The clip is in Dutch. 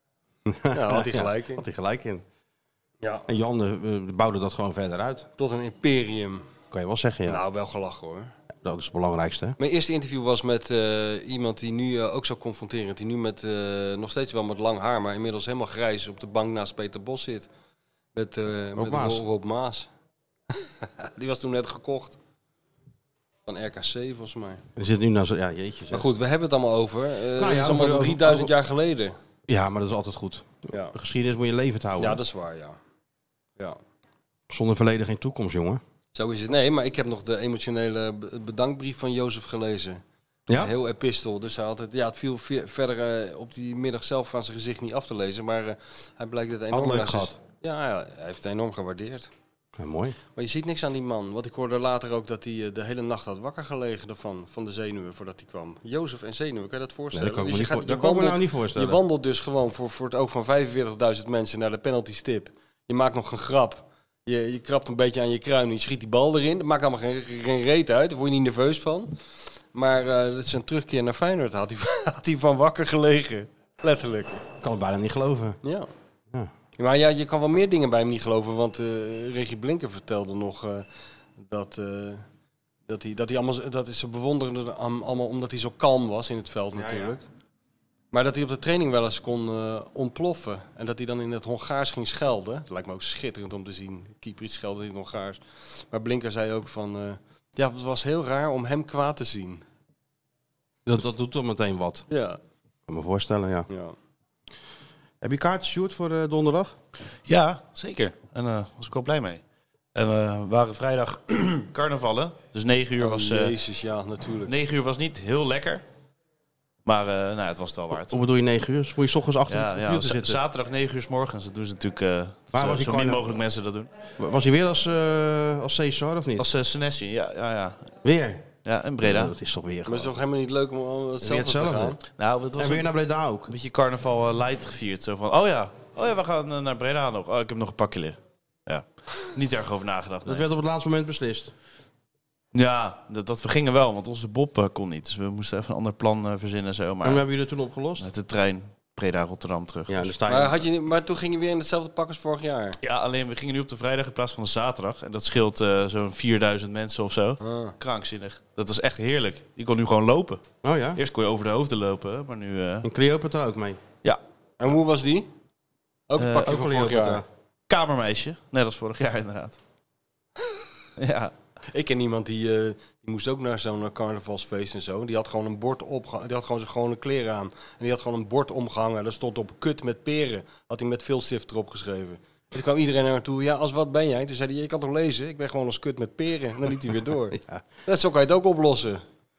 nou, had hij gelijk in. Had hij gelijk in. Ja. En Jan eh, eh, bouwde dat gewoon verder uit. Tot een imperium. Kan je wel zeggen, ja. Nou, wel gelachen hoor. Dat is het belangrijkste. hè? Mijn eerste interview was met eh, iemand die nu eh, ook zo confronterend, die nu met, eh, nog steeds wel met lang haar, maar inmiddels helemaal grijs op de bank naast Peter Bos zit. Met, eh, met Maas. Ro- Rob Maas. die was toen net gekocht. Van RKC volgens mij. Er zit nu nou zo... Ja, jeetje. Maar zeg. goed, we hebben het allemaal over. eh Nou ja, het is over- allemaal over- 3000 over- jaar geleden. Ja, maar dat is altijd goed. Ja. De geschiedenis moet je levend houden. ja, dat is waar, ja. ja. Zonder verleden geen toekomst, jongen. Zo is het. Nee, maar ik heb nog de emotionele be- bedankbrief van Jozef gelezen. Ja? Heel epistel. Dus hij had het, ja, het viel ve- verder eh, op die middag zelf van zijn gezicht niet af te lezen. Maar eh, hij blijkt het enorm... leuk naar zijn- gehad. Ja, ja, hij heeft het enorm gewaardeerd. Ja, mooi. Maar je ziet niks aan die man. Want ik hoorde later ook dat hij eh, de hele nacht had wakker gelegen ervan. Van de zenuwen voordat hij kwam. Jozef en zenuwen, kan je Nee, dat voorstellen? dat kan ik me, Dus je niet voor- gaat- dat je kan ik me nou wandelt- niet voorstellen. je wandelt dus gewoon voor, voor het oog van 45.000 mensen naar de penalty stip. Je maakt nog een grap. Je, je krabt een beetje aan je kruin en je schiet die bal erin. Dat maakt allemaal geen, geen reet uit. Daar word je niet nerveus van. Maar eh dat is een terugkeer naar Feyenoord. Had hij, had hij van wakker gelegen. Letterlijk. Ik kan het bijna niet geloven. Ja. Ja. Maar ja, je kan wel meer dingen bij hem niet geloven. Want eh Regie Blinker vertelde nog eh, dat, eh, dat, hij, dat hij allemaal... Dat is, ze bewonderden hem allemaal omdat hij zo kalm was in het veld natuurlijk. Maar dat hij op de training wel eens kon eh, ontploffen. En dat hij dan in het Hongaars ging schelden. Dat lijkt me ook schitterend om te zien. Kieprits schelde in het Hongaars. Maar Blinker zei ook van... eh, ja, het was heel raar om hem kwaad te zien. Dat, dat doet dan meteen wat. Ik Ja. kan me voorstellen, ja. ja. Heb je kaarten, Sjoerd, voor eh, donderdag? Ja, zeker. En daar was ik wel blij mee. En eh, we waren vrijdag carnavallen. Dus 9 uur, Oh, was, eh Jezus, ja, natuurlijk. 9 uur was niet heel lekker. Maar eh, nou, het was het wel waard. Hoe bedoel je 9 uur? Moet je 's ochtends achter Ja, de ja, computer z- zitten? zaterdag 9 uur s morgens. Dat doen ze natuurlijk eh, Waar zo, was die zo min carnaval? mogelijk mensen dat doen. Was hij weer als, eh als Cesar of niet? Als uh, Senesi, ja, ja, ja. Weer? ja. En Oh, Breda. dat is toch weer Maar het is gewoon. toch helemaal niet leuk om allemaal hetzelfde, hetzelfde. te gaan? Nou, het was En een weer naar Breda ook. beetje carnaval eh, light gevierd. Zo van, oh ja, oh ja we gaan eh, naar Breda nog. Oh, ik heb nog een pakje liggen. Ja. Niet erg over nagedacht. Dat nee. werd op het laatste moment beslist. Ja, dat, dat we gingen wel, want onze Bob eh, kon niet. Dus we moesten even een ander plan eh, verzinnen. Zo, en hoe maar hebben jullie dat toen opgelost? met de trein Preda-Rotterdam terug. Ja, Dus- dan sta je. Maar, had je, niet- maar toen ging je weer in hetzelfde pak als vorig jaar. ja, alleen we gingen nu op de vrijdag in plaats van de zaterdag. En dat scheelt eh, zo'n 4000 mensen of zo. Ah. Krankzinnig. Dat was echt heerlijk. Je kon nu gewoon lopen. Oh ja. Eerst kon je over de hoofden lopen, hè, maar nu... eh, En Cleopatra ook mee. En hoe was die? Ook een Eh, pakje Ook van vorig jaar. Cleopatra. kamermeisje, net als vorig jaar inderdaad. ja, Ik ken iemand die, eh, die moest ook naar zo'n eh, carnavalsfeest en zo. Die had gewoon een bord opgehangen. Die had gewoon zijn gewone kleren aan. En die had gewoon een bord omgehangen. Daar stond op kut met peren. Had hij met veel stift erop geschreven. En toen kwam iedereen naar hem toe. Ja, als wat ben jij? Toen zei hij, ik kan toch lezen? Ik ben gewoon als kut met peren. En dan liep hij weer door. Ja. Dat zo kan je het ook oplossen.